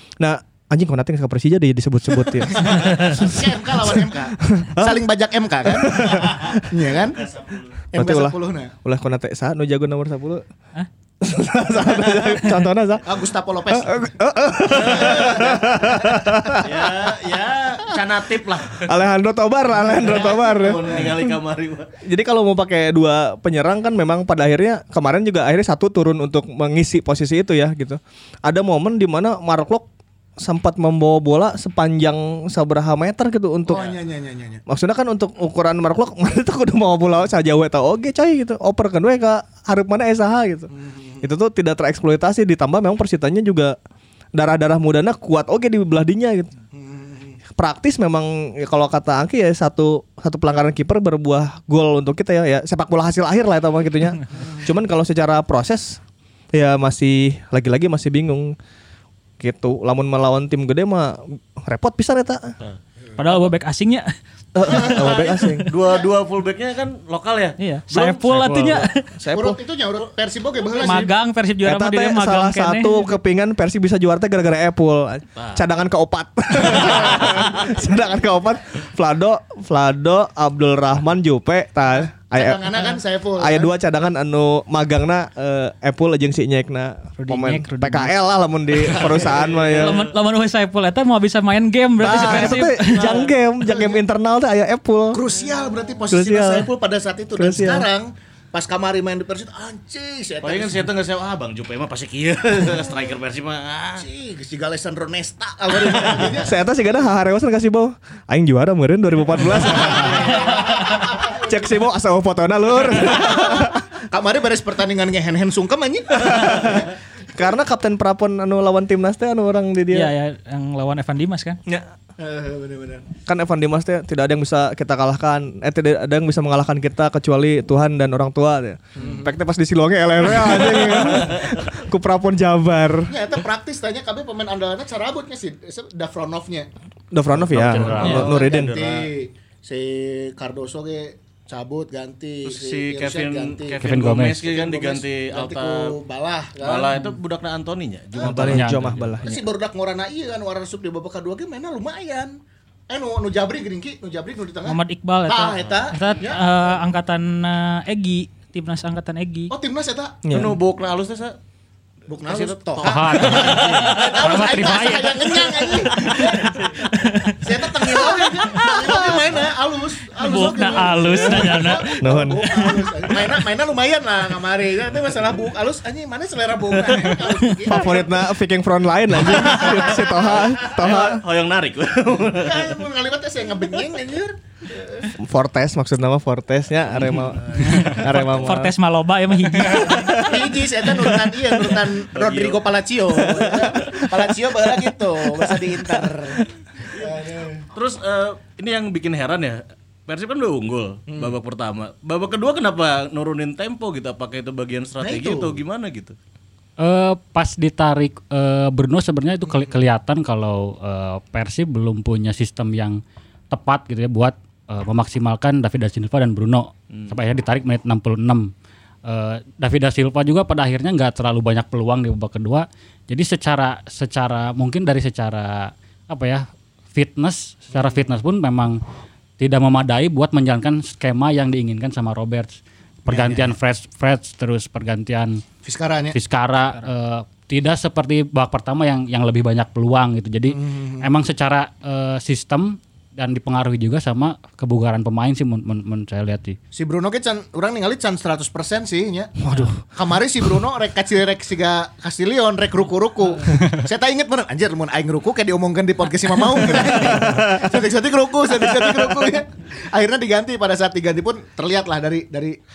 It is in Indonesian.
Nah, anjing Konate ke Persija deh disebut-sebut ya. MK lawan MK. Saling bajak MK kan? Iya kan? MK Berarti ulah 10 nah. ulah Konate sa nu jago nomor 10. Contohnya sa. Ah, Gustavo Lopez. ya, ya, canatip lah. Alejandro Tobar, Alejandro Tobar. ya. Kamari mah. Jadi kalau mau pakai dua penyerang kan memang pada akhirnya kemarin juga akhirnya satu turun untuk mengisi posisi itu ya gitu. Ada momen di mana Mark Locke sempat membawa bola sepanjang seberapa meter gitu untuk Oh, nya nya. nya. maksudnya kan untuk ukuran Mark Locke mana tuh udah mau bola saja we tau oke coy gitu oper kan we ke hareup mana SH gitu. Itu tuh tidak tereksploitasi ditambah memang persitanya juga darah-darah mudanya kuat oke di belah dinya gitu. Praktis memang ya kalau kata Angki ya satu satu pelanggaran kiper berbuah gol untuk kita ya, ya sepak bola hasil akhir lah itu gitunya. Cuman kalau secara proses ya masih lagi-lagi masih bingung gitu. Lamun melawan tim gede mah repot pisan eta. Padahal back asingnya. Sama back asing. Dua-dua fullbacknya kan lokal ya? Iya, saya full artinya. Saya Urut itu nya urut baheula sih. magang Persib juara mah dia magang salah kene. satu kepingan Persi bisa juara teh gara-gara Apple. Cadangan keopat. Cadangan keopat. Vlado, Vlado, Abdul Rahman, Jupe, tah. Aya kan saya full. aya kan? dua cadangan anu magangna eh, Apple jeung si Nyekna pemain PKL lah lamun di perusahaan mah ya. Lamun lamun Saiful eta mau bisa main game berarti si Nah, Persib. teh jang game, jang game internal teh aya Apple. Krusial berarti posisinya Krusial. saya full pada saat itu dan Krusial. sekarang pas kamari main di Persib anjing saya Paling kan saya tuh nggak saya ah Bang Jupe mah pasti kieu striker Persib mah. ah. anjing geus jiga Alessandro Nesta almarhum. Saya teh sigana haharewasan kasih bau. Aing juara meureun 2014. Cek sih bau asal fotona lur. Kamari beres pertandingan nge hand hand sungkem anjing. Karena kapten prapon anu lawan timnas teh anu orang di Iya dia. ya yang lawan Evan Dimas kan. Ya. Eh, bener-bener. Kan Evan Dimas teh tidak ada yang bisa kita kalahkan. Eh tidak ada yang bisa mengalahkan kita kecuali Tuhan dan orang tua. Ya. Hmm. Pek pas di Silonge LRW anjing. Ku prapon Jabar. Ya, itu praktis tanya kami pemain andalannya cara rambutnya sih, Dafronovnya. Davronov ya. Nur- Nuridin. Si Cardoso ge cabut ganti Terus si Irsyad Kevin ganti. Kevin, Kevin Gomez, Gomez. kan diganti ganti Alta Balah kan. Bala itu budakna Antoninya. Cuma Balik Nya. Jomah balah. Terus si barudak ngorana ieu kan warna sup di babak kedua ge mainnya lumayan. Eh nu nu Jabri geuning ki, nu Jabri nu di tengah. Muhammad Iqbal eta. Ah, eta. Eta Ya. eh, angkatan eh, Egi, timnas angkatan Egi. Oh timnas eta. Iya. Anu bukna halus teh sa. Bukna Kasih lu tau. toh. Tohan. Sama Trivaya. Yang ngenyang anjing. Saya. Tengil oge mainnya halus. Halus. Bukna alus nanyana. Nuhun. Halus. Mainnya mainnya lumayan lah ngamari. Tapi masalah buk halus anjing mana selera buk. Halus. Favoritna Viking front line anjing. si, Toha, Toha Hoyong narik. Ya, ngaliwat teh saya ngebenyeng anjir. Fortes maksudnya mah Fortesnya Arema Arema. Fortes Maloba ya mah hiji. Hiji saya teh nurutan iya nurutan Rodrigo Palacio. Palacio baheula gitu, bahasa di Inter. Terus eh, ini yang bikin heran ya. Persib kan udah unggul babak pertama. Babak kedua kenapa nurunin tempo gitu? Apakah itu bagian strategi itu. atau gimana gitu? Eh, pas ditarik eh, Bruno sebenarnya itu keli- kelihatan kalau eh, Persib belum punya sistem yang tepat gitu ya buat eh, memaksimalkan David da Silva dan Bruno. Sampai akhirnya ditarik menit 66. Eh, David da Silva juga pada akhirnya nggak terlalu banyak peluang di babak kedua. Jadi secara secara mungkin dari secara apa ya fitness, secara fitness pun memang tidak memadai buat menjalankan skema yang diinginkan sama Roberts. Pergantian Fred, Fred terus pergantian Fiskaranya. Fiskara eh, tidak seperti babak pertama yang yang lebih banyak peluang gitu. Jadi emang secara eh, sistem dan dipengaruhi juga sama kebugaran pemain sih mun, mun- mun saya lihat sih. Si Bruno ke can urang ningali can 100% sih nya. Waduh. Kamari si Bruno rek kacil rek siga Castillion rek ruku-ruku. Saya tak inget bener anjir mun aing ruku kayak diomongkan di podcast Imam mau. Setik-setik ruku, setik-setik ruku ya. Akhirnya diganti pada saat diganti pun terlihat lah dari dari